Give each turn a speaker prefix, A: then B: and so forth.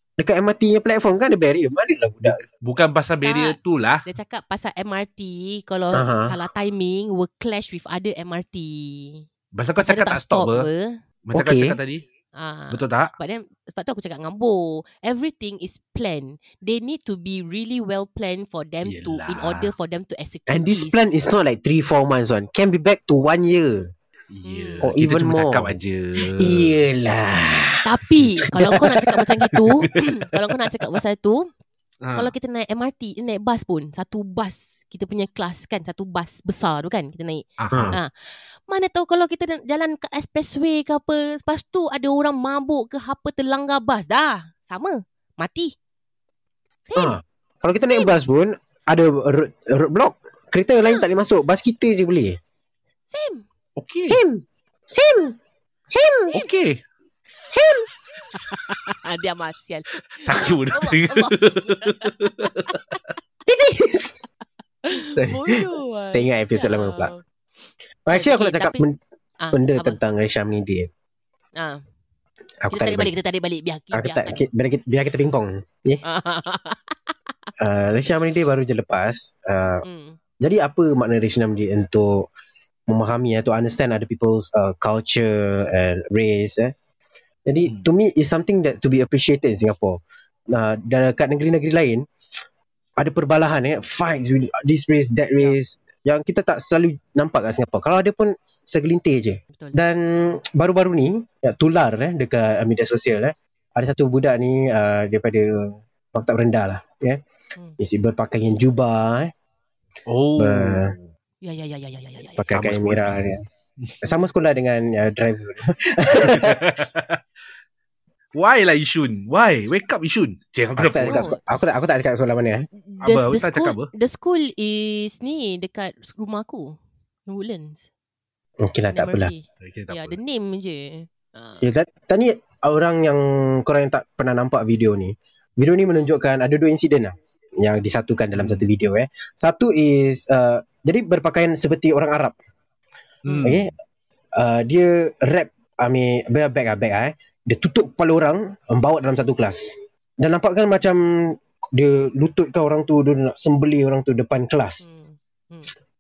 A: Dekat MRT punya platform kan ada barrier. Mana lah budak.
B: bukan pasal barrier tu lah
C: Dia cakap pasal MRT kalau
A: Aha.
C: salah timing will clash with other MRT.
B: pasal kau cakap
C: Dia
B: tak stop apa
C: ber.
B: macam kau
A: Okay.
B: cakap tadi
C: Ah.
B: betul tak
C: But then sebab tu aku cakap dengan Bo, everything is planned. They need to be really well planned for them to in
B: Yelah.
C: order for them to execute.
A: And this plan is not like 3-4 months one. Can be back to 1 year.
B: Ya kita
A: Or Oh, even
B: cuma
A: more.
B: cakap aja
A: Iyalah.
C: tapi kalau kau nak cakap macam gitu, kalau kau nak cakap pasal tu,
B: ha.
C: kalau kita naik MRT, naik bas pun, satu bas kita punya kelas kan, satu bas besar tu kan kita naik.
B: Aha.
C: Ah. Mana tahu kalau kita dan- jalan kat expressway ke apa, lepas tu ada orang mabuk ke apa terlanggar bas. Dah, sama. Mati. Same.
A: Ha. Kalau kita naik bas pun ada road, roadblock. Kereta lain tak boleh masuk. Bas kita je boleh.
C: Same.
B: okey
A: Same. Same. Same.
B: okey
C: Ah, Dia masial.
B: sakit budak tengah
A: Tipis.
C: Bodoh lah.
A: Teringat episod
C: Sial.
A: lama pula. Actually aku
C: Okay,
A: nak cakap
C: tapi-
A: men-
C: Ah,
A: benda
C: apa?
A: tentang Risham ni dia.
C: Ah,
A: Aku
C: kita
A: tak
C: tarik balik, kita tarik balik. Biar kita.
A: Aku tak, ki- biar kita, biar kita pingpong. Uh, Risham ni dia baru je lepas. Uh,
C: hmm.
A: Jadi apa makna racism dia untuk memahami atau understand other people's uh, culture and race eh. Jadi
B: Hmm.
A: to me is something that to be appreciated in Singapore. Nah, dan kat negeri-negeri lain ada perbalahan eh fights with this race that race yang kita tak selalu nampak kat Singapore. Kalau ada pun segelintir je.
C: Betul.
A: Dan baru-baru ni ya, tular eh dekat media sosial eh ada satu budak ni uh, daripada maktab rendah lah ya. Yeah.
C: Hmm.
A: Isi berpakaian jubah eh
B: oh
A: Uh,
C: Ya, ya, ya, ya, ya, ya, ya. ya.
B: Sama
A: pakai kain
B: sekolah.
A: merah dia. Sama sekolah dengan uh, driver.
B: Why lah Ishun? Why? Wake up Ishun. Cik aku dah
A: Aku tak
B: pukul.
A: cakap sekol- aku tak aku tak cakap sekolah mana eh.
C: The,
B: Apa? Awak tak
C: the, school,
B: cakap apa?
C: the school is ni dekat rumah aku. In Woodlands.
A: Okey lah
C: Naik
A: tak apalah.
C: MRT.
B: Okay, tak
C: Ya,
B: apa.
C: the name je. Ah.
A: Ya tak, tadi orang yang korang yang tak pernah nampak video ni. Video ni menunjukkan ada dua insiden lah yang disatukan dalam satu
B: Hmm.
A: video eh. Satu is uh, jadi berpakaian seperti orang Arab.
B: Hmm.
A: Okay. Uh, dia wrap ambil bag bag ah bag ah. Eh. Dia tutup kepala orang membawa dalam satu kelas. Dan nampak kan macam dia lututkan orang tu dia nak sembelih orang tu depan kelas.
C: Hmm.